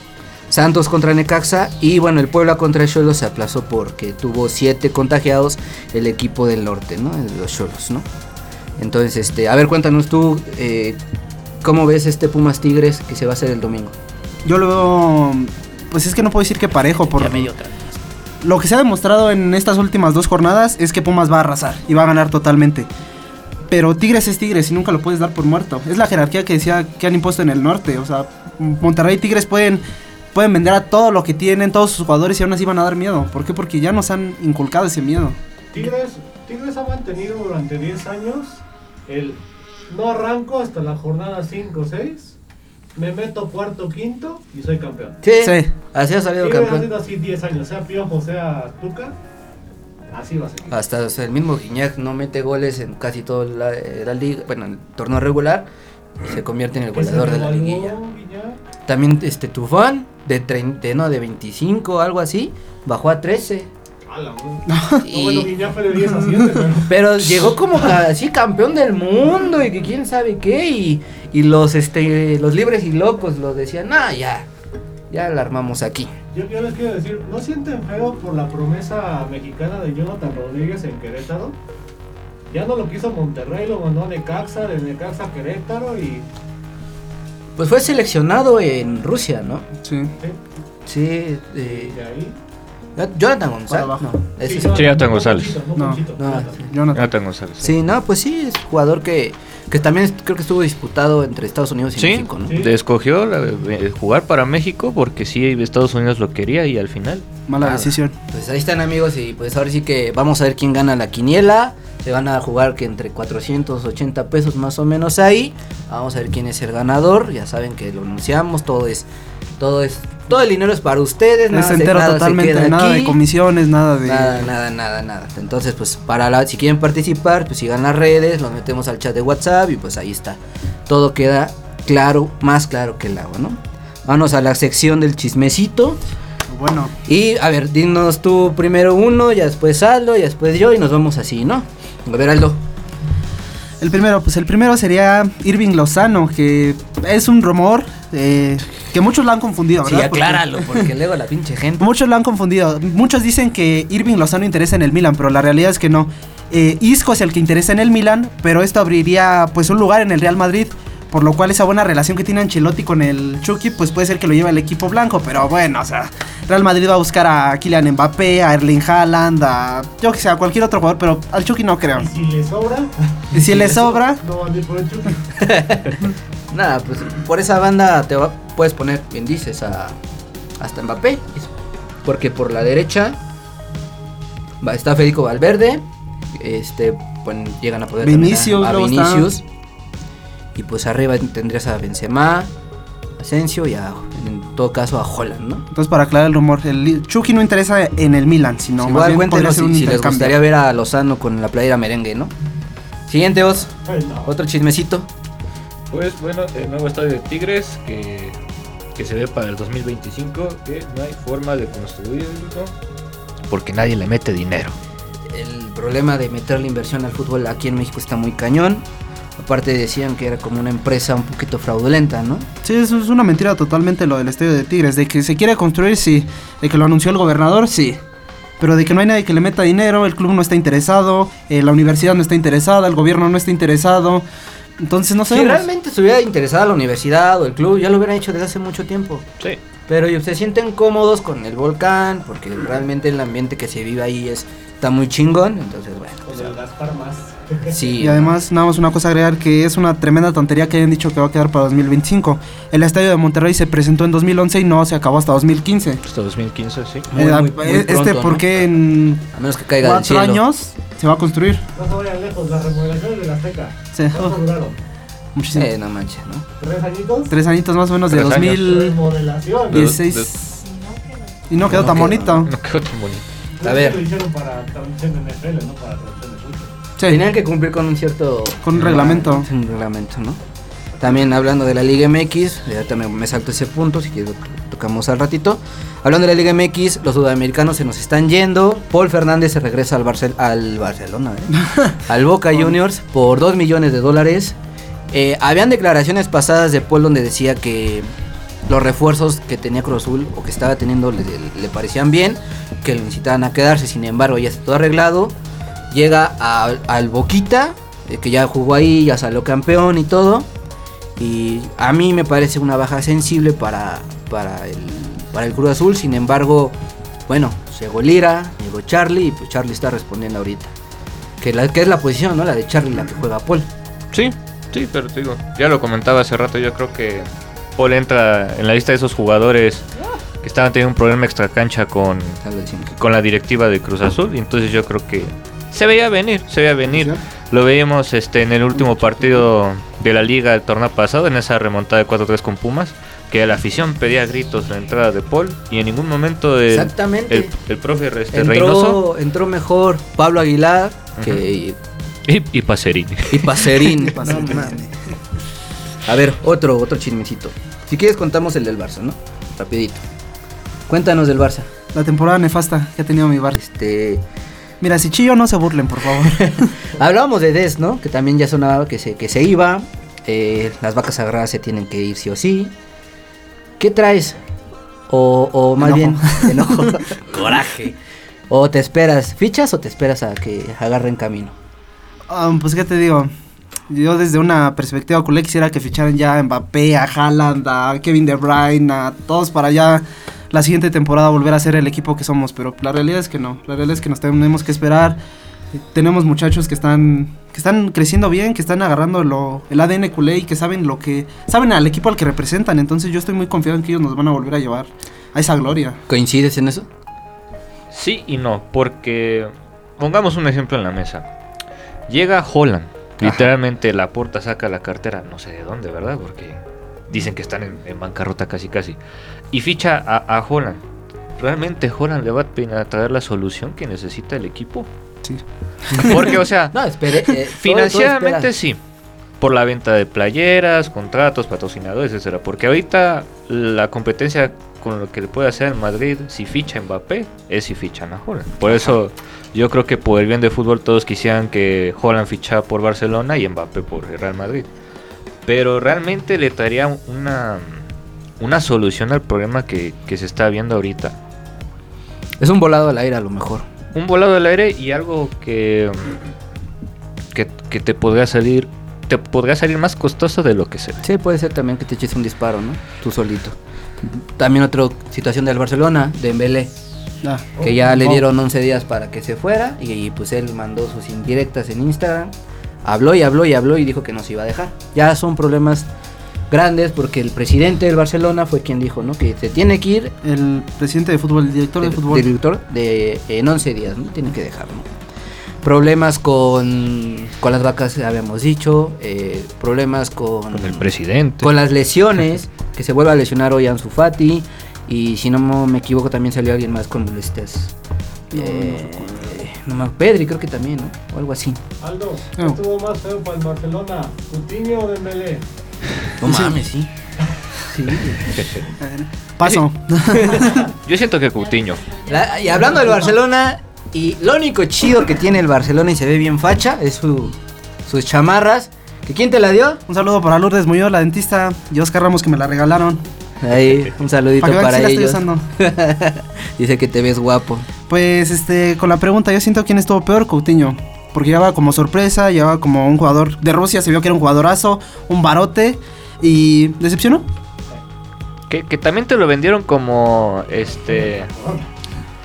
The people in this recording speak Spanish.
Santos contra Necaxa y bueno, el Puebla contra el Cholos se aplazó porque tuvo siete contagiados el equipo del norte, ¿no? De los Cholos, ¿no? Entonces, este, a ver, cuéntanos tú, eh, ¿cómo ves este Pumas Tigres que se va a hacer el domingo? Yo lo veo. Pues es que no puedo decir que parejo, por Ya me dio otra. lo que se ha demostrado en estas últimas dos jornadas es que Pumas va a arrasar y va a ganar totalmente. Pero Tigres es Tigres y nunca lo puedes dar por muerto. Es la jerarquía que decía que han impuesto en el norte. O sea, Monterrey y Tigres pueden, pueden vender a todo lo que tienen, todos sus jugadores y aún así van a dar miedo. ¿Por qué? Porque ya nos han inculcado ese miedo. Tigres, Tigres ha mantenido durante 10 años el no arranco hasta la jornada 5 o 6. Me meto cuarto, quinto y soy campeón. Sí, Sí. así ha salido Tigres ha campeón. sido así 10 años, sea Piojo, sea Tuca. Así va a seguir. Hasta o sea, el mismo Guiñac no mete goles en casi toda la, la liga, bueno, en el torneo regular. y Se convierte en el goleador de la liguilla. También este Tufán, de, 30, no, de 25 algo así, bajó a 13. Ala, no. Y- Bueno, Guiñac fue de 10 a 7, pero. Llegó como así campeón del mundo y que quién sabe qué. Y, y los este los libres y locos lo decían, ah, ya, ya la armamos aquí. Yo, yo les quiero decir, ¿no sienten feo por la promesa mexicana de Jonathan Rodríguez en Querétaro? Ya no lo quiso Monterrey, lo mandó a Necaxa, de Necaxa a Querétaro y. Pues fue seleccionado en Rusia, ¿no? Sí. Sí, eh, de ahí. Jonathan González. No, Sí, Sí, Jonathan González. No, No. Ponchito, No, Jonathan. sí. Jonathan. Jonathan González. Sí, no, pues sí, es jugador que, que también creo que estuvo disputado entre Estados Unidos y Sí, México, ¿no? Sí. te escogió la- eh, jugar para México porque sí, Estados Unidos lo quería y al final. Mala Nada. decisión. Pues ahí están amigos y pues ahora sí que vamos a ver quién gana la quiniela. Se van a jugar que entre 480 pesos más o menos ahí. Vamos a ver quién es el ganador. Ya saben que lo anunciamos, todo es todo es todo el dinero es para ustedes, Les nada, se- se totalmente. queda Nada aquí. de comisiones, nada de. Nada, nada, nada, nada. Entonces, pues para la, si quieren participar, pues sigan las redes, los metemos al chat de WhatsApp y pues ahí está. Todo queda claro, más claro que el agua, ¿no? Vamos a la sección del chismecito. Bueno, Y a ver, dinos tú primero uno, ya después Aldo, ya después yo y nos vamos así, ¿no? A ver, Aldo. el primero, pues el primero sería Irving Lozano, que es un rumor eh, que muchos lo han confundido, Sí, ¿verdad? Porque- acláralo, porque luego la pinche gente. Muchos lo han confundido. Muchos dicen que Irving Lozano interesa en el Milan, pero la realidad es que no. Eh, Isco es el que interesa en el Milan, pero esto abriría pues un lugar en el Real Madrid. Por lo cual esa buena relación que tiene Ancelotti con el Chucky, pues puede ser que lo lleve el equipo blanco. Pero bueno, o sea, Real Madrid va a buscar a Kylian Mbappé, a Erling Haaland, a yo que sé, a cualquier otro jugador, pero al Chucky no creo. Y si le sobra, Y si le sobra, no van a ir por el Chucky. Nada, pues por esa banda te va- puedes poner, bien dices, a, hasta Mbappé. Porque por la derecha va, está Federico Valverde. Este, pues, llegan a poder Vinicius, a, a luego está- Vinicius. Y pues arriba tendrías a Benzema, Asensio y a, en todo caso a Holland, ¿no? entonces para aclarar el rumor, el Chucky no interesa en el Milan, sino Sí, más igual bien podría cuéntenos si, si les gustaría ver a Lozano con la playera merengue, ¿no? Siguiente, Os. Ay, no. Otro chismecito. Pues bueno, el nuevo estadio de Tigres que, que se ve para el 2025, que no hay forma de construirlo porque nadie le mete dinero. El problema de meter la inversión al fútbol aquí en México está muy cañón. Aparte decían que era como una empresa un poquito fraudulenta, ¿no? Sí, eso es una mentira totalmente lo del estadio de Tigres. De que se quiere construir, sí. De que lo anunció el gobernador, sí. Pero de que no hay nadie que le meta dinero, el club no está interesado, eh, la universidad no está interesada, el gobierno no está interesado. Entonces no Si sabemos. realmente estuviera interesada la universidad o el club, ya lo hubieran hecho desde hace mucho tiempo. Sí. Pero ellos se sienten cómodos con el volcán, porque realmente el ambiente que se vive ahí es, está muy chingón. Entonces, bueno. Gaspar más. Sí. Y además, nada más una cosa a agregar que es una tremenda tontería que hayan dicho que va a quedar para 2025. El estadio de Monterrey se presentó en 2011 y no se acabó hasta 2015. Hasta 2015, sí. Muy, Eh, muy- muy este, pronto, ¿por ¿no? qué en A menos que caiga del cuatro cielo. años se va a construir? No se vayan lejos, las remodelaciones de la Azteca. Sí. Muchísimo. Eh, no manches, ¿no? ¿Tres añitos? Tres añitos más o menos de Tres años. Remodelación. De- 2016. Y no quedó No tan bonito. No quedó tan bonito. A ver. Lo hicieron para transmisión de NFL, no para transmisión de fútbol. Sí, Tenían que cumplir con un cierto... con un reglamento. Un reglamento, ¿no? También hablando de la Liga MX, ya también me salto ese punto, si quieres tocamos al ratito. Hablando de la Liga MX, los sudamericanos se nos están yendo. Paul Fernández se regresa al, Barcel al Barcelona, ¿eh? al Boca Juniors por 2 millones de dólares. Eh, habían declaraciones pasadas de Paul donde decía que los refuerzos que tenía Cruz Azul o que estaba teniendo le, parecían bien, que le necesitaban a quedarse, sin embargo ya está todo arreglado. Llega al Boquita, eh, que ya jugó ahí, ya salió campeón y todo. Y a mí me parece una baja sensible para, para, el, para el Cruz Azul. Sin embargo, bueno, llegó Lira, llegó Charlie y pues Charlie está respondiendo ahorita. Que, la, que es la posición, ¿no? La de Charlie, la que juega Paul. Sí, sí, pero te digo, ya lo comentaba hace rato, yo creo que Paul entra en la lista de esos jugadores que estaban teniendo un problema extra cancha con, con la directiva de Cruz Azul, y entonces yo creo que se veía venir, se veía venir. Lo veíamos este en el último partido de la liga el torneo pasado, en esa remontada de 4-3 con Pumas, que la afición pedía gritos la entrada de Paul y en ningún momento el, Exactamente. el, el profe este, Reynoso Entró, mejor Pablo Aguilar que, y, y Pacerini. y Pacerín. No. A ver, otro, otro chismecito. Si quieres contamos el del Barça, ¿no? Rapidito. Cuéntanos del Barça. La temporada nefasta que ha tenido mi bar. Este, Mira, si chillo no se burlen, por favor. hablábamos de Des, ¿no? Que también ya sonaba que se, que se iba. Eh, las vacas sagradas se tienen que ir sí o sí. ¿Qué traes? O, o más Enojo. bien, enojo, coraje. O te esperas, fichas o te esperas a que agarren camino. Ah, pues qué te digo. Yo desde una perspectiva culé quisiera que ficharan ya a Mbappé, a Haaland, a Kevin De Bruyne, a todos para ya la siguiente temporada volver a ser el equipo que somos, pero la realidad es que no. La realidad es que nos tenemos que esperar. Tenemos muchachos que están que están creciendo bien, que están agarrando lo, el ADN culé y que saben lo que saben al equipo al que representan. Entonces yo estoy muy confiado en que ellos nos van a volver a llevar a esa gloria. ¿Coincides en eso? Sí y no, porque pongamos un ejemplo en la mesa. Llega Holland, literalmente la puerta saca la cartera, no sé de dónde, ¿verdad? Porque dicen que están en, en bancarrota casi casi. Y ficha a, a Holland. ¿Realmente Holland le va a traer la solución que necesita el equipo? Sí. Porque, o sea, No, espere. eh, todo- todo Financieramente sí. Por la venta de playeras, contratos, patrocinadores, etcétera. Porque ahorita la competencia con lo que le puede hacer en Madrid si ficha Mbappé es si fichan a Holland. Por eso yo creo que por el bien de fútbol todos quisieran que Holland fichara por Barcelona y Mbappé por Real Madrid. Pero realmente le traería una, una solución al problema que, que se está viendo ahorita. Es un volado al aire a lo mejor. Un volado del aire y algo que, que, que te podría salir te podría salir más costoso de lo que sea. Sí, puede ser también que te eches un disparo, ¿no? Tú solito. También otra situación del Barcelona, de Dembélé, Ya. que ya le Oh. dieron 11 días para que se fuera y, y, pues él mandó sus indirectas en Instagram. Habló y habló y habló y dijo que no se iba a dejar. Ya son problemas grandes porque el presidente del Barcelona fue quien dijo, ¿no? Que se tiene que ir El presidente de fútbol, el director de fútbol. director de en 11 días, ¿no? Tiene que dejar, ¿no? Problemas con, con las vacas, habíamos dicho, eh, problemas con, Con el presidente. con las lesiones, que se vuelve a lesionar hoy Ansu Fati, y si no me equivoco también salió alguien más con molestias. No, no Eh, no me- Pedri creo que también, ¿no? O algo así. Aldo, ¿qué No. estuvo más feo para el Barcelona? ¿Coutinho o Dembélé? No mames, sí. Sí. Paso. Yo siento que Coutinho. La- y hablando del Barcelona, y lo único chido que tiene el Barcelona y se ve bien facha es su, sus chamarras. ¿Que quién te la dio? Un saludo para Lourdes Muñoz, la dentista, y Oscar Ramos que me la regalaron. Ahí, un saludito Para para, que sí la ellos. estoy usando. Dice que te ves guapo. Pues este, con la pregunta, yo siento quién estuvo peor, Coutinho. Porque llevaba como sorpresa, llevaba como un jugador de Rusia, se vio que era un jugadorazo, un barote. Y decepcionó. Que, que también te lo vendieron como este.